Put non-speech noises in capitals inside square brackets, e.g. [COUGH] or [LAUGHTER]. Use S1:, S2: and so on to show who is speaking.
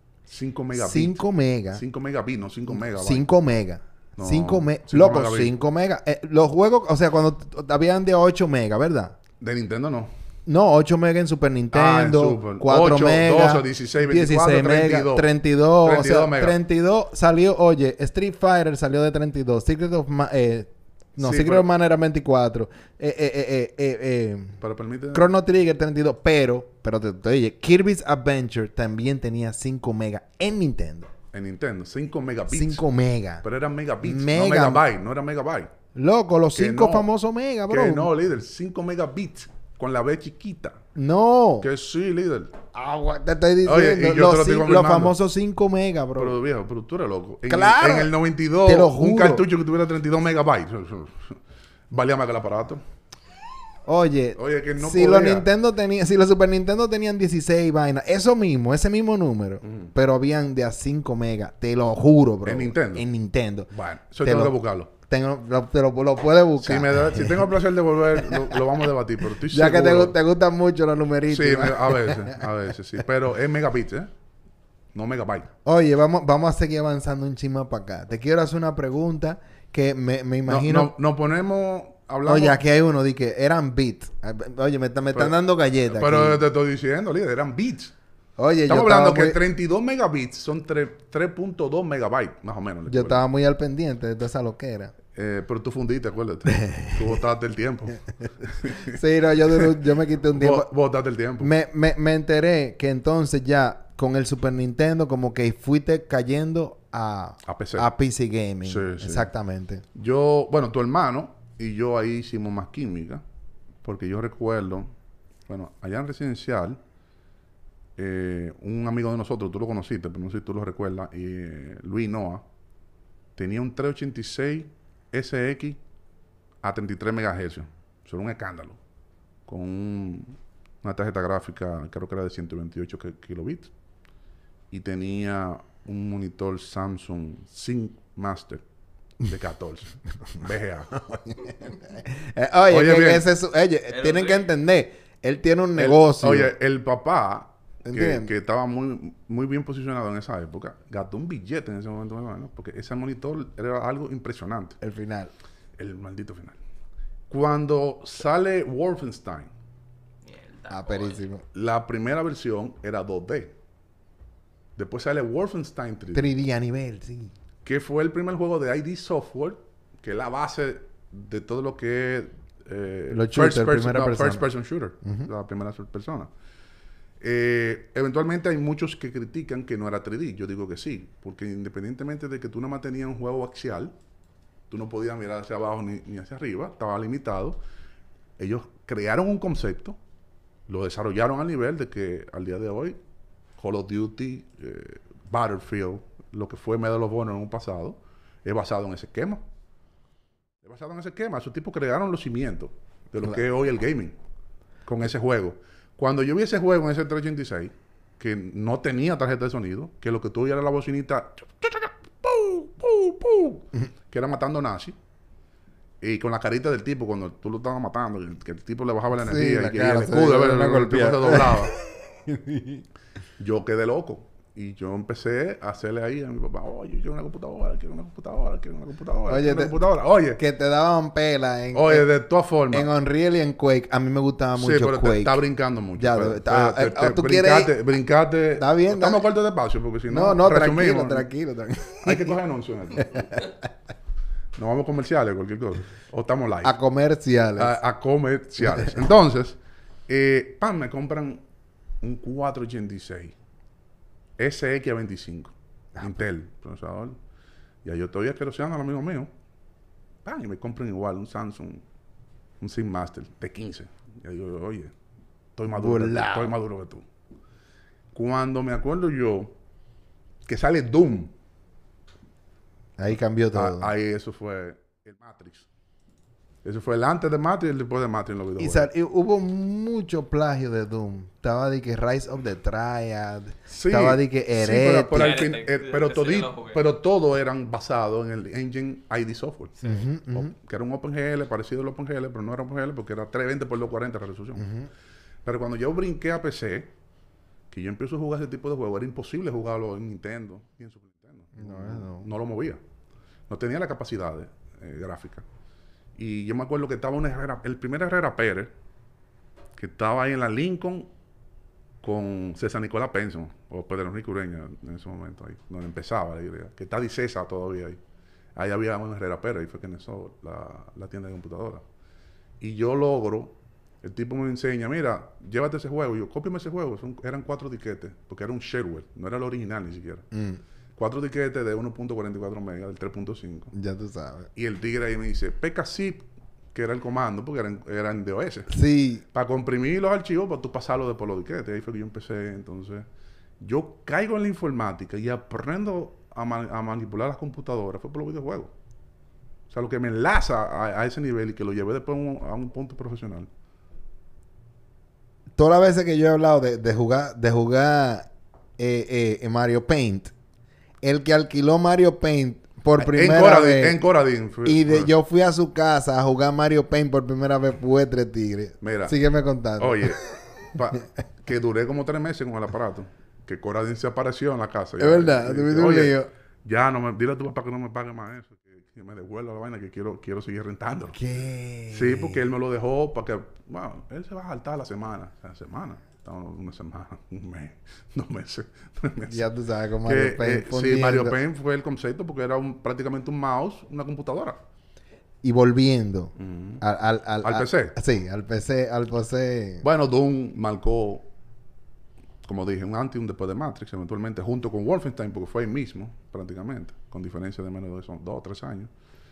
S1: 5 megabits.
S2: 5 megas.
S1: 5 megabits, no 5 megas.
S2: 5 megas.
S1: No,
S2: 5 megas.
S1: cinco
S2: Loco,
S1: megabytes.
S2: 5 megas. Eh, los juegos, o sea, cuando t- habían de 8 megas, ¿verdad?
S1: De Nintendo no.
S2: No, 8 megas en Super Nintendo,
S1: Ah, Super.
S2: 4
S1: 8,
S2: megas,
S1: 12, 16, 24,
S2: megas,
S1: 32.
S2: 32, o
S1: 32
S2: sea,
S1: megas.
S2: 32 salió, oye, Street Fighter salió de 32, Secret of Ma- eh, no,
S1: Sí,
S2: Secret
S1: pero-
S2: of Mana era 24, eh, eh, eh, eh, eh, eh,
S1: Pero permite.
S2: Chrono Trigger 32, pero, pero te, te oye, Kirby's Adventure también tenía 5 megas en Nintendo,
S1: En Nintendo, 5 megabits.
S2: 5 megas.
S1: Pero eran megabits, no
S2: Mega-
S1: megabytes, no era megabytes.
S2: Loco, los
S1: Que
S2: 5
S1: no,
S2: famosos megas, bro.
S1: Que no, líder, 5 megabits con la B chiquita.
S2: No.
S1: Que sí, líder.
S2: Agua, te estoy diciendo,
S1: Oye, y yo te lo
S2: los,
S1: estoy
S2: cin- los
S1: confirmando.
S2: famosos 5 megas, bro.
S1: Pero viejo, pero tú eres loco. En,
S2: Claro.
S1: en el 92,
S2: Te lo
S1: un
S2: juro.
S1: cartucho que tuviera 32 megabytes. Valía más que el aparato.
S2: Oye,
S1: Oye, que no
S2: si
S1: podía.
S2: los Nintendo tenían, si los Super Nintendo tenían 16 vainas, eso mismo, ese mismo número, pero habían de a 5 megas, te lo juro, bro.
S1: ¿En Nintendo?
S2: En Nintendo.
S1: Bueno, eso
S2: Te
S1: tengo
S2: lo-
S1: que buscarlo.
S2: Tengo- lo, te lo, lo puedes
S1: Si,
S2: buscar.
S1: me da- si tengo el placer
S2: [LAUGHS]
S1: de volver, lo, lo vamos a debatir. Pero estoy
S2: ya que te,
S1: seguro-
S2: gu- te gustan mucho los numeritos.
S1: Sí,
S2: ¿verdad?
S1: me- a veces, a veces, sí. Pero es megabits, ¿eh? No megabytes.
S2: Oye, vamos, vamos a seguir avanzando un chisme para acá. Te quiero hacer una pregunta que me, me
S1: No,
S2: imagino.
S1: no- nos ponemos... Hablamos,
S2: Oye, aquí hay uno de que eran bits. Oye, me, está- me están
S1: Pero-
S2: dando galletas.
S1: pero
S2: aquí.
S1: te estoy diciendo, líder, eran bits.
S2: Oye, yo
S1: Estamos hablando
S2: estaba
S1: que
S2: muy-
S1: 32 megabits son tre- 3.2 megabytes, más o menos.
S2: Yo
S1: recuerdo.
S2: estaba muy al pendiente de toda esa loquera.
S1: Eh, pero tú fundiste, acuérdate. tú botaste
S2: [LAUGHS]
S1: el tiempo.
S2: Sí, no, yo, duré un- yo me quité un tiempo.
S1: Bo- botaste el tiempo.
S2: Me, me, me enteré que entonces ya con el Super Nintendo como que fuiste cayendo a,
S1: A PC.
S2: Gaming.
S1: Sí, sí.
S2: Exactamente.
S1: Yo, bueno, tu hermano y yo ahí hicimos más química. Porque yo recuerdo, bueno, allá en residencial, eh, un amigo de nosotros, tú lo conociste, pero no sé si tú lo recuerdas, y, eh, Luis Noah, tenía un 386 SX a 33 MHz. Eso era un escándalo. Con un- una tarjeta gráfica, creo que era de 128 ki- kilobits. Y tenía un monitor Samsung Sync Master de 14. [LAUGHS] VGA.
S2: Eh, oye,
S1: Oye,
S2: que-
S1: bien.
S2: que ese es su- oye,
S3: Pero
S2: tienen
S3: sí.
S2: que entender. Él tiene un negocio.
S1: El- oye, el papá, que,
S2: ¿Entiendes?
S1: que estaba muy, muy bien posicionado en esa época, gastó un billete en ese momento, mi hermano, porque ese monitor era algo impresionante.
S2: El final.
S1: El maldito final. Cuando sale Wolfenstein,
S3: Mierda.
S2: Ah, perísimo.
S1: la primera versión era 2D. Después sale Wolfenstein 3D,
S2: 3D a nivel, sí.
S1: que fue el primer juego de ID Software, que es la base de todo lo que es eh,
S2: Los shooters,
S1: person,
S2: primera persona.
S1: first person shooter, la primera sur- persona. Eh, eventualmente hay muchos que critican que no era 3D. Yo digo que sí, porque independientemente de que tú nada más tenías un juego axial, tú no podías mirar hacia abajo ni, ni hacia arriba, estaba limitado. Ellos crearon un concepto, lo desarrollaron a nivel de que al día de hoy Call of Duty, eh, Battlefield, lo que fue Medal of Honor en un pasado, es basado en ese esquema. Es basado en ese esquema. Esos tipos crearon los cimientos de lo que es hoy el gaming con ese juego. Cuando yo vi ese juego en ese 386, que no tenía tarjeta de sonido, que lo que tú oías era la bocinita, ¡pum, pum, pum! que era matando nazis, y con la carita del tipo cuando tú lo estabas matando, que el- que el tipo le bajaba la
S2: Sí,
S1: energía,
S2: la
S1: y que
S2: cara,
S1: el
S2: se
S1: escudo,
S2: veía
S1: el- el-
S2: una
S1: el tipo se
S2: golpeada. [LAUGHS]
S1: doblaba. yo quedé loco. Y yo empecé a hacerle ahí a mi papá, oye, quiero una computadora, quiero una computadora, quiero una computadora,
S2: Oye,
S1: quiero una
S2: te-
S1: computadora. Oye,
S2: Que te daban pela en,
S1: oye,
S2: en,
S1: de todas formas.
S2: en Unreal y en Quake. A mí me gustaba
S1: Sí,
S2: mucho
S1: pero
S2: Quake.
S1: te está brincando mucho.
S2: Ya,
S1: Pero-
S2: está-
S1: pero
S2: eh, oh, tú quieres
S1: brincaste, brincaste.
S2: Está bien,
S1: Estamos
S2: dale.
S1: cortos de espacio porque si no.
S2: No, no,
S1: resumimos.
S2: tranquilo, tranquilo, tranquilo.
S1: Hay que coger anuncios en esto. [LAUGHS] Nos vamos comerciales, cualquier cosa. O estamos live.
S2: A comerciales.
S1: A,
S2: [LAUGHS]
S1: a comerciales. Entonces, eh, pan, me compran un 486 SX a 25.
S2: Ah, pues.
S1: Intel, procesador. Ya yo todavía quiero ser al amigo mío. Pan, y me compren igual un Samsung, un Sim Master de 15. Ya yo, oye, estoy maduro, que tú, estoy maduro que tú. Cuando me acuerdo yo que sale Doom,
S2: Ahí cambió todo.
S1: a- ahí eso fue el Matrix. Eso fue el antes de Matrix y el después de Matrix en los
S2: y,
S1: videojuegos.
S2: sal- y hubo mucho plagio de Doom. Estaba de que Rise of the Triad.
S1: Sí,
S2: Estaba de que
S1: sí,
S2: Heretic.
S1: pero, pero al fin-
S3: Heretic,
S1: eh,
S3: sí,
S1: pero
S3: ese sí
S1: todi-
S3: lo jugué.
S1: pero todo eran basados en el engine ID software.
S2: Ujú,
S1: O-
S2: ujú.
S1: que era un OpenGL, parecido al OpenGL, pero no era OpenGL porque era 320 por 240 la resolución. Pero cuando yo brinqué a PC, que yo empiezo a jugar ese tipo de juegos, era imposible jugarlo en Nintendo y en Super Nintendo.
S2: No, no.
S1: No lo movía. No tenía la capacidad eh, gráfica. Y yo me acuerdo que estaba un Herrera- el primer Herrera Pérez, que estaba ahí en la Lincoln con César Nicolás Penson, o Pedro Enrique Ureña en ese momento, ahí, donde empezaba la idea, que está Di César todavía ahí. Ahí había un Herrera Pérez, ahí fue que empezó la, la tienda de computadoras. Y yo logro, el tipo me enseña, mira, llévate ese juego. Y yo, cópiame ese juego. Son- eran cuatro tiquetes, porque era un shareware, no era el original ni siquiera.
S2: Mm,
S1: Cuatro tiquetes de 1.44 megas, del 3.5.
S2: ya tú sabes.
S1: Y el tigre ahí me dice, peca zip, que era el comando, porque eran, eran DOS.
S2: Sí.
S1: Para comprimir los archivos, para tú pasarlos después los disquetes. Ahí fue que yo empecé. Entonces, yo caigo en la informática y aprendo a, ma- a manipular las computadoras. Fue por los videojuegos. O sea, lo que me enlaza a, a ese nivel y que lo llevé después a un, a un punto profesional.
S2: Todas las veces que yo he hablado de, de jugar, de jugar eh, eh, en Mario Paint, el que alquiló Mario Paint por primera
S1: en Coradin,
S2: vez.
S1: En Coradin. fue-
S2: y de,
S1: fue.
S2: yo fui a su casa a jugar Mario Paint por primera vez, fue tres tigres.
S1: Mira.
S2: Sígueme contando.
S1: Oye, pa- que duré como tres meses con el aparato. Que Coradin se apareció en la casa.
S2: Es verdad,
S1: Y- y-
S2: tuviste un
S1: oye,
S2: lío.
S1: Ya, no me, dile a tu papá que no me pague más eso. Que, que me devuelva la vaina que quiero, quiero seguir rentándolo.
S2: ¿Qué?
S1: Sí, porque él me lo dejó para que, bueno, él se va a saltar la semana, la semana, estamos una semana, [LAUGHS] un mes, dos meses, tres meses.
S2: Ya tú sabes con
S1: Que,
S2: Mario
S1: eh,
S2: Paint.
S1: sí, Mario
S2: fundiendo
S1: Paint fue el concepto porque era un, prácticamente un mouse, una computadora.
S2: Y volviendo al, al,
S1: Al PC.
S2: Sí, al PC, al PC.
S1: Bueno, Doom marcó, como dije, un antes y un después de Matrix, eventualmente, junto con Wolfenstein, porque fue ahí mismo, prácticamente, con diferencia de menos de esos dos o tres años.